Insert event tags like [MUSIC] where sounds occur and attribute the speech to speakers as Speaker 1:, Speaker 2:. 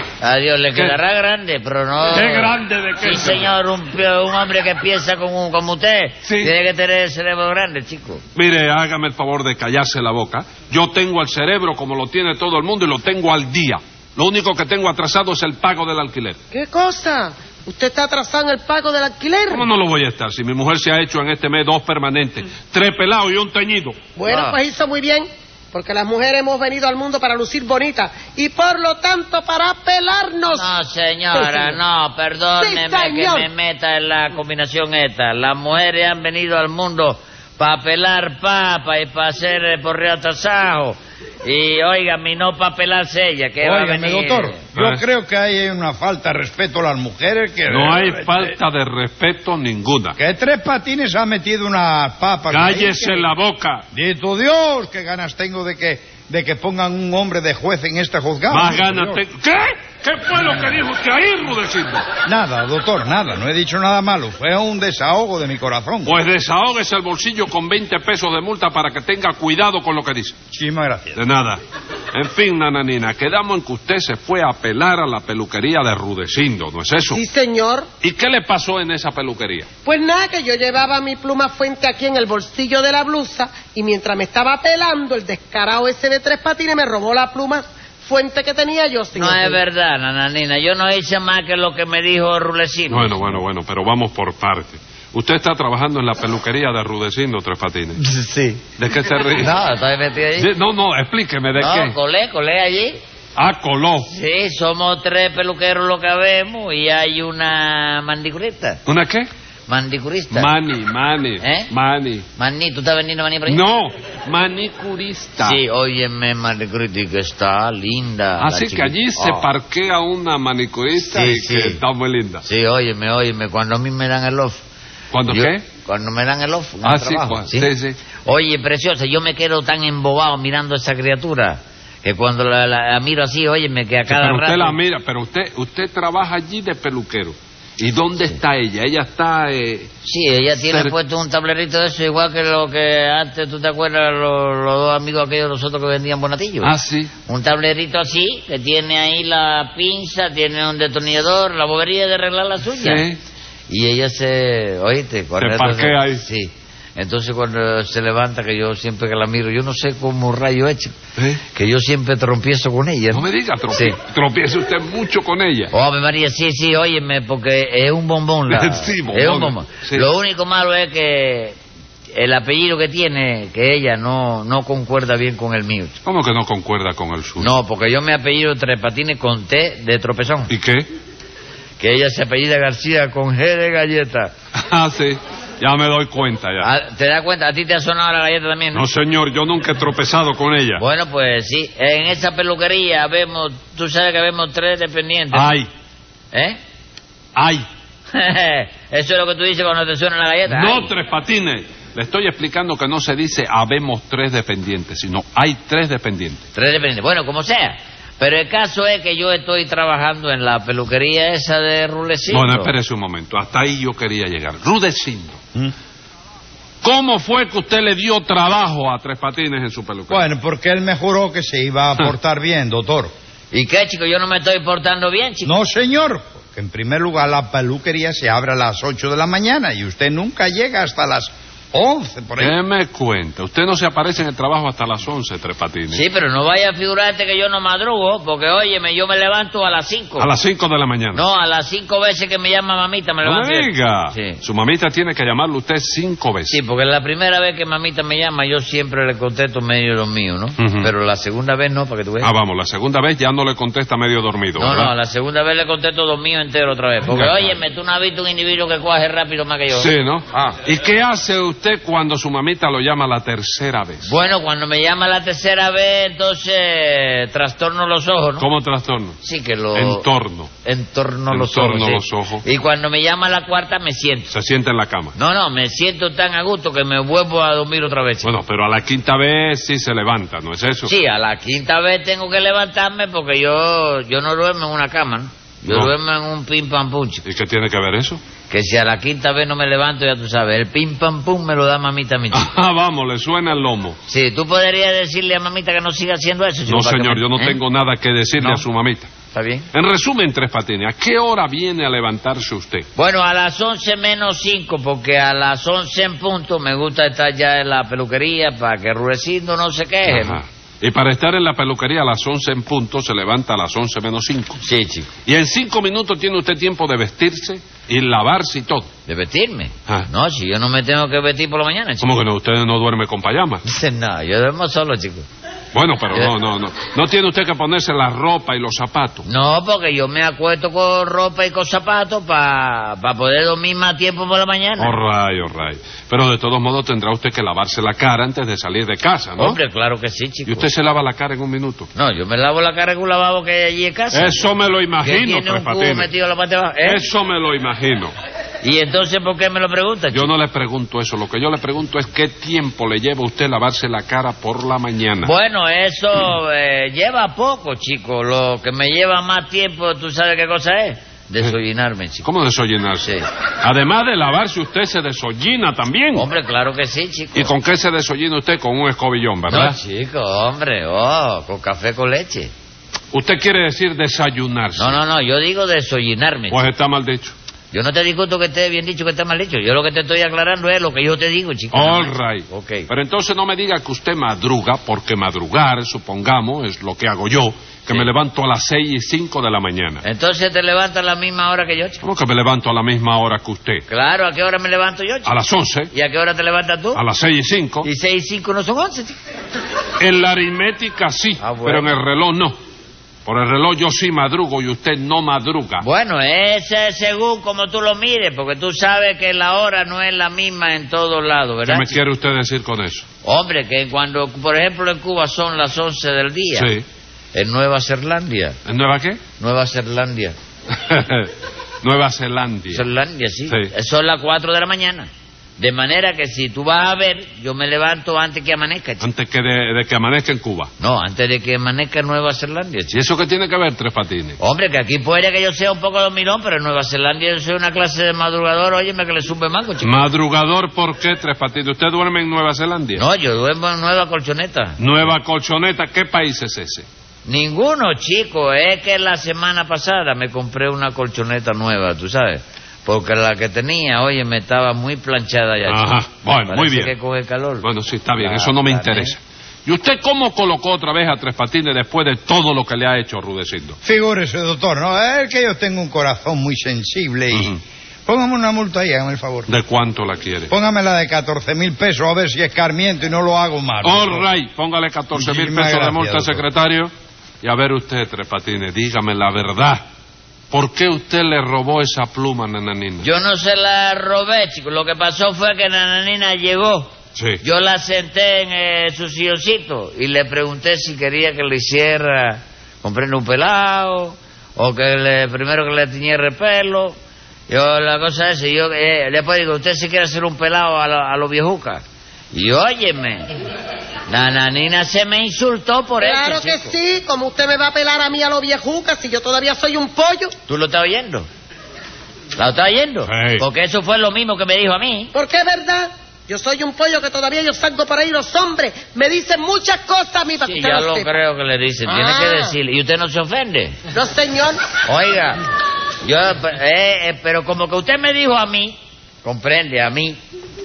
Speaker 1: Adiós, le
Speaker 2: ¿Qué?
Speaker 1: quedará grande, pero no...
Speaker 2: ¿Qué grande de qué,
Speaker 1: Sí, señor, un, pio- un hombre que piensa como, como usted
Speaker 2: Sí.
Speaker 1: tiene que tener el cerebro grande, chico.
Speaker 2: Mire, hágame el favor de callarse la boca. Yo tengo el cerebro como lo tiene todo el mundo y lo tengo al día. Lo único que tengo atrasado es el pago del alquiler.
Speaker 3: ¿Qué cosa? ¿Usted está atrasado en el pago del alquiler?
Speaker 2: ¿Cómo no lo voy a estar si mi mujer se ha hecho en este mes dos permanentes, tres pelados y un teñido?
Speaker 3: Bueno,
Speaker 1: Ah.
Speaker 3: pues hizo muy bien, porque las mujeres hemos venido al mundo para lucir bonitas y por lo tanto para pelarnos.
Speaker 2: Ah.
Speaker 3: [LAUGHS]
Speaker 1: No, señora, no, perdóneme
Speaker 3: Sí, señor.
Speaker 1: que me meta en la combinación esta. Las mujeres han venido al mundo para pelar papa y para hacer eh, porrea tasajo. Y óigame, y no para pelarse ella, que va a
Speaker 4: Óigame,
Speaker 1: venir.
Speaker 4: doctor, yo
Speaker 2: Ah.
Speaker 4: creo que hay una falta de respeto a las mujeres que...
Speaker 2: No hay falta de respeto ninguna.
Speaker 4: Que tres patines ha metido unas papas...
Speaker 2: Cállese la boca.
Speaker 4: Dito Dios, qué ganas tengo de que, de que pongan un hombre de juez en este juzgado.
Speaker 2: Más
Speaker 4: Dito
Speaker 2: ganas
Speaker 4: Dios.
Speaker 2: tengo. ¿Qué? ¿Qué fue lo que dijo usted ahí, Rudecindo?
Speaker 4: Nada, doctor, nada. No he dicho nada malo. Fue un desahogo de mi corazón.
Speaker 2: Pues desahogues el bolsillo con 20 pesos de multa para que tenga cuidado con lo que dice.
Speaker 4: Muchísimas gracias.
Speaker 2: De nada. En fin, nananina, quedamos en que usted se fue a apelar a la peluquería de Rudecindo, ¿no es eso?
Speaker 3: Sí, señor.
Speaker 2: ¿Y qué le pasó en esa peluquería?
Speaker 3: Pues nada, que yo llevaba mi pluma fuente aquí en el bolsillo de la blusa y mientras me estaba pelando, el descarado ese de tres patines me robó la pluma fuente que tenía yo, señor.
Speaker 1: No es
Speaker 3: juez.
Speaker 1: verdad, nananina. Yo no hice más que lo que me dijo Rulecino.
Speaker 2: Bueno, bueno, bueno, pero vamos por parte. Usted está trabajando en la peluquería de Rudecindo Tres Patines.
Speaker 5: Sí.
Speaker 2: ¿De qué se ríe?
Speaker 1: No, estoy metido ahí.
Speaker 2: De- no, no, explíqueme de
Speaker 1: no,
Speaker 2: qué.
Speaker 1: colé, colé allí.
Speaker 2: Ah, coló.
Speaker 1: Sí, somos tres peluqueros lo que habemos y hay una mandicurista.
Speaker 2: ¿Una qué?
Speaker 1: Mandicurista.
Speaker 2: Mani, mani.
Speaker 1: ¿Eh?
Speaker 2: Mani.
Speaker 1: Maní, ¿tú estás vendiendo maní por ahí?
Speaker 2: No, manicurista.
Speaker 1: Sí, óyeme, manicurista, que está linda. la
Speaker 2: Así que
Speaker 1: chiquita.
Speaker 2: allí se
Speaker 1: Ah.
Speaker 2: parquea una manicurista
Speaker 1: Sí,
Speaker 2: y
Speaker 1: sí.
Speaker 2: que está muy linda.
Speaker 1: Sí, óyeme, óyeme, cuando a mí me dan el off.
Speaker 2: ¿Cuándo
Speaker 1: yo-
Speaker 2: qué?
Speaker 1: Cuando me dan el off. en
Speaker 2: Ah,
Speaker 1: el
Speaker 2: sí,
Speaker 1: trabajo,
Speaker 2: Juan, sí, sí.
Speaker 1: Oye, preciosa, yo me quedo tan embobado mirando a esa criatura que cuando la, la- la miro así, óyeme, que a
Speaker 2: Sí,
Speaker 1: cada
Speaker 2: pero usted
Speaker 1: rato...
Speaker 2: la mira, pero usted usted trabaja allí de peluquero. ¿Y dónde está ella? Ella está... eh,
Speaker 1: Sí, ella tiene
Speaker 2: Cer-
Speaker 1: puesto un tablerito de eso, igual que lo que antes, ¿tú te acuerdas? Los, los dos amigos aquellos de nosotros que vendían bonatillos.
Speaker 2: Ah, sí.
Speaker 1: Un tablerito así, que tiene ahí la pinza, tiene un detonador, la bobería de arreglar la suya.
Speaker 2: Sí.
Speaker 1: Y ella se, oíste,
Speaker 2: Se
Speaker 1: cuando
Speaker 2: parquea ahí.
Speaker 1: Sí. Entonces cuando se levanta, que yo siempre que la miro, yo no sé cómo rayo he hecho,
Speaker 2: ¿Eh?
Speaker 1: que yo siempre trompiezo con ella.
Speaker 2: No me diga,
Speaker 1: Sí.
Speaker 2: tropie- tropiece usted mucho con ella.
Speaker 1: Oh, Ave María, sí, sí, óyeme, porque es un bombón. La,
Speaker 2: [LAUGHS] Sí, bombón.
Speaker 1: Es un bombón.
Speaker 2: Sí.
Speaker 1: Lo único malo es que el apellido que tiene, que ella no, no concuerda bien con el mío.
Speaker 2: ¿Cómo que no concuerda con el suyo?
Speaker 1: Oh. No, porque yo me apellido Tres Patines con T de tropezón.
Speaker 2: ¿Y qué? [LAUGHS]
Speaker 1: Que ella se apellida García con G de galleta.
Speaker 2: Ah, sí. Ya me doy cuenta ya.
Speaker 1: Ah, ¿Te das cuenta? A ti te ha sonado la galleta también, ¿no?
Speaker 2: No, señor, yo nunca he tropezado con ella.
Speaker 1: Bueno, pues sí. En esa peluquería vemos, tú sabes que vemos tres dependientes.
Speaker 2: Ay,
Speaker 1: ¿Eh? [LAUGHS]
Speaker 2: ay.
Speaker 1: Eso es lo que tú dices cuando te suena la galleta.
Speaker 2: No,
Speaker 1: Ay.
Speaker 2: tres patines. Le estoy explicando que no se dice habemos tres dependientes, sino hay tres dependientes.
Speaker 1: Tres dependientes. Bueno, como sea. Pero el caso es que yo estoy trabajando en la peluquería esa de Rulecito.
Speaker 2: Bueno, espérese un momento. Hasta ahí yo quería llegar. Rudecindo.
Speaker 1: ¿Mm?
Speaker 2: ¿Cómo fue que usted le dio trabajo a Tres Patines en su peluquería?
Speaker 4: Bueno, porque él me juró que se iba
Speaker 2: Ah.
Speaker 4: a portar bien, doctor.
Speaker 1: ¿Y qué, chico? Yo no me estoy portando bien, chico.
Speaker 4: No, señor. porque en primer lugar, la peluquería se abre a las 8 de la mañana y usted nunca llega hasta las 11 por ahí.
Speaker 2: ¿Qué me cuenta? Usted no se aparece en el trabajo hasta las 11, Tres Patines.
Speaker 1: Sí, pero no vaya a figurarte que yo no madrugo, porque óyeme, yo me levanto a las cinco.
Speaker 2: A las 5 de la mañana.
Speaker 1: No, a las cinco veces que me llama mamita me
Speaker 2: No
Speaker 1: levanto.
Speaker 2: me diga.
Speaker 1: Sí.
Speaker 2: Su mamita tiene que llamarlo usted cinco veces.
Speaker 1: Sí, porque la primera vez que mamita me llama yo siempre le contesto medio lo mío, ¿no?
Speaker 2: Ujú.
Speaker 1: Pero la segunda vez no, para que tú veas.
Speaker 2: Ah, vamos, la segunda vez ya no le contesta medio dormido.
Speaker 1: pues. No,
Speaker 2: ¿verdad?
Speaker 1: no, la segunda vez le contesto dos míos entero otra vez. Porque,
Speaker 2: Venga,
Speaker 1: óyeme, tú no has visto un individuo que cuaje rápido más que yo.
Speaker 2: Sí, ¿no? Ah. ¿Y qué hace usted cuando su mamita lo llama la tercera vez?
Speaker 1: Bueno, cuando me llama la tercera vez, entonces trastorno los ojos, ¿no? Oh.
Speaker 2: ¿Cómo trastorno?
Speaker 1: Sí, que lo...
Speaker 2: Entorno.
Speaker 1: Entorno los ojos.
Speaker 2: Entorno
Speaker 1: sí.
Speaker 2: los ojos.
Speaker 1: Y cuando me llama la cuarta, me siento.
Speaker 2: Se sienta en la cama.
Speaker 1: No, no, me siento tan a gusto que me vuelvo a dormir otra vez. chico.
Speaker 2: Bueno, pero a la quinta vez sí se levanta, ¿no es eso?
Speaker 1: Sí, a la quinta vez tengo que levantarme porque yo, yo no duermo en una cama, ¿no? Yo
Speaker 2: No.
Speaker 1: duermo en un pim pam pum, chico.
Speaker 2: ¿Y qué tiene que ver eso?
Speaker 1: Que si a la quinta vez no me levanto, ya tú sabes, el pim pam pum me lo da mamita a mi chico.
Speaker 2: Ah, vamos, le suena el lomo.
Speaker 1: Sí, tú podrías decirle a mamita que no siga haciendo eso. chico,
Speaker 2: No,
Speaker 1: para que
Speaker 2: señor,
Speaker 1: me-
Speaker 2: yo no
Speaker 1: ¿Eh?
Speaker 2: tengo nada que decirle
Speaker 1: No.
Speaker 2: a su mamita.
Speaker 1: ¿Está bien?
Speaker 2: En resumen, Tres Patines, ¿a qué hora viene a levantarse usted?
Speaker 1: Bueno, a las 11 menos 5, porque a las 11 en punto me gusta estar ya en la peluquería para que Rudecindo no se queje. ¿no?
Speaker 2: Ajá. Y para estar en la peluquería a las 11 en punto, se levanta a las 11 menos 5.
Speaker 1: Sí, chico.
Speaker 2: Y en cinco minutos tiene usted tiempo de vestirse y lavarse y todo.
Speaker 1: ¿De vestirme?
Speaker 2: Ah.
Speaker 1: No, si yo no me tengo que vestir por la mañana, chico.
Speaker 2: ¿Cómo que no? Usted no duerme con payamas.
Speaker 1: [LAUGHS] No, yo duermo solo, chico.
Speaker 2: Bueno, pero
Speaker 1: Eh.
Speaker 2: no, no, no. No tiene usted que ponerse la ropa y los zapatos.
Speaker 1: No, porque yo me acuesto con ropa y con zapatos para poder dormir más tiempo por la mañana.
Speaker 2: Oh, ray, oh, ray. Pero de todos modos tendrá usted que lavarse la cara antes de salir de casa, ¿no?
Speaker 1: Hombre, claro que sí, chico.
Speaker 2: Y usted se lava la cara en un minuto.
Speaker 1: No, yo me lavo la cara con un lavabo que hay allí en casa.
Speaker 2: Eso me lo
Speaker 1: que
Speaker 2: imagino,
Speaker 1: tiene
Speaker 2: Tres
Speaker 1: un cubo
Speaker 2: Patines.
Speaker 1: metido en la parte de abajo. ¿eh?
Speaker 2: Eso me lo imagino.
Speaker 1: ¿Y entonces por qué me lo preguntas,
Speaker 2: Yo
Speaker 1: chico?
Speaker 2: no le pregunto eso. Lo que yo le pregunto es qué tiempo le lleva a usted lavarse la cara por la mañana.
Speaker 1: Bueno, eso eh, lleva poco, chico. Lo que me lleva más tiempo, ¿tú sabes qué cosa es? Desollinarme, chico.
Speaker 2: ¿Cómo desollinarse?
Speaker 1: Sí.
Speaker 2: Además de lavarse, usted se desollina también.
Speaker 1: Hombre, claro que sí, chico.
Speaker 2: ¿Y con qué se desollina usted? Con un escobillón, ¿verdad?
Speaker 1: No, chico, hombre, oh, con café con leche.
Speaker 2: Usted quiere decir desayunarse.
Speaker 1: No, no, no, yo digo desollinarme.
Speaker 2: Pues está mal dicho.
Speaker 1: chico. Yo no te discuto que esté bien dicho que esté mal dicho. Yo lo que te estoy aclarando es lo que yo te digo, chico.
Speaker 2: All right. Pero entonces no me diga que usted madruga, porque madrugar, supongamos, es lo que hago yo, que me levanto a las seis y cinco de la mañana.
Speaker 1: Entonces te levantas a la misma hora que yo, chico.
Speaker 2: ¿Cómo que me levanto a la misma hora que usted?
Speaker 1: Claro, ¿a qué hora me levanto yo, chico?
Speaker 2: A las once,
Speaker 1: ¿Y a qué hora te levantas tú?
Speaker 2: a las seis y cinco.
Speaker 1: Y seis y cinco no son once, chico.
Speaker 2: En la aritmética sí,
Speaker 1: Ah, bueno.
Speaker 2: pero en el reloj no. Por el reloj yo sí madrugo y usted no madruga.
Speaker 1: Bueno, ese es según como tú lo mires, porque tú sabes que la hora no es la misma en todos lados,
Speaker 2: ¿Qué
Speaker 1: ¿verdad?
Speaker 2: me
Speaker 1: chico?
Speaker 2: quiere usted decir con eso?
Speaker 1: Hombre, que cuando, por ejemplo, en Cuba son las once del día.
Speaker 2: Sí.
Speaker 1: En Nueva Zelanda.
Speaker 2: ¿En Nueva qué? [LAUGHS]
Speaker 1: Nueva Zelanda.
Speaker 2: Nueva Zelandia.
Speaker 1: Zelandia, sí.
Speaker 2: Sí.
Speaker 1: Son las cuatro de la mañana. De manera que si tú vas a ver, yo me levanto antes que amanezca, chico.
Speaker 2: Antes que de, de que amanezca en Cuba.
Speaker 1: No, antes de que amanezca en Nueva Zelanda,
Speaker 2: ¿Y eso qué tiene que ver, Tres Patines?
Speaker 1: Hombre, que aquí puede que yo sea un poco dormilón, pero en Nueva Zelanda yo soy una clase de madrugador, óyeme, que le sube mango, chico.
Speaker 2: Madrugador, ¿por qué, Tres Patines? ¿Usted duerme en Nueva Zelandia?
Speaker 1: No, yo duermo en Nueva Colchoneta.
Speaker 2: Nueva Colchoneta, ¿qué país es ese?
Speaker 1: Ninguno, chico. Es que la semana pasada me compré una colchoneta nueva, tú sabes. Porque la que tenía, oye, me estaba muy planchada ya.
Speaker 2: Ajá,
Speaker 1: chico.
Speaker 2: bueno, muy
Speaker 1: Parece
Speaker 2: bien.
Speaker 1: que coge calor.
Speaker 2: Bueno, sí, está bien,
Speaker 1: Ah,
Speaker 2: eso no me
Speaker 1: claro.
Speaker 2: interesa. ¿Y usted cómo colocó otra vez a Tres Patines después de todo lo que le ha hecho Rudecindo?
Speaker 4: Figúrese, doctor, ¿no? Es que yo tengo un corazón muy sensible y...
Speaker 2: Ujú.
Speaker 4: Póngame una multa ahí, hágame el favor.
Speaker 2: ¿De cuánto la quiere?
Speaker 4: Póngamela de 14 mil pesos a ver si escarmiento y no lo hago mal.
Speaker 2: All right, póngale 14 mil
Speaker 4: Muchísimas
Speaker 2: pesos de
Speaker 4: gracias,
Speaker 2: multa,
Speaker 4: doctor.
Speaker 2: secretario. Y a ver usted, Tres Patines, dígame la verdad. ¿Por qué usted le robó esa pluma a Nananina?
Speaker 1: Yo no se la robé, chico. Lo que pasó fue que Nananina llegó.
Speaker 2: Sí.
Speaker 1: Yo la senté en eh, su silloncito y le pregunté si quería que le hiciera, comprendo un pelado, o que le, primero que le tiñera el pelo. Yo, la cosa es, y yo eh, después digo, ¿usted se quiere hacer un pelado a, lo- a los viejucas? Y óyeme, Nananina se me insultó por
Speaker 3: Claro
Speaker 1: eso,
Speaker 3: que
Speaker 1: chico.
Speaker 3: sí, como usted me va a pelar a mí a los viejucas si yo todavía soy un pollo.
Speaker 1: ¿Tú lo estás oyendo? ¿La estás oyendo?
Speaker 2: Sí.
Speaker 1: Porque eso fue lo mismo que me dijo a mí.
Speaker 3: Porque es verdad, yo soy un pollo que todavía yo salgo por ahí y los hombres me dicen muchas cosas a mí para
Speaker 1: Sí,
Speaker 3: que
Speaker 1: [LAUGHS]
Speaker 3: usted
Speaker 1: ya
Speaker 3: lo
Speaker 1: lo
Speaker 3: sepa.
Speaker 1: creo que le dicen. Tiene
Speaker 3: Ah.
Speaker 1: que decirle. ¿Y usted no se ofende?
Speaker 3: No, señor.
Speaker 1: Oiga, yo, eh, eh, pero como que usted me dijo a mí, comprende, a mí,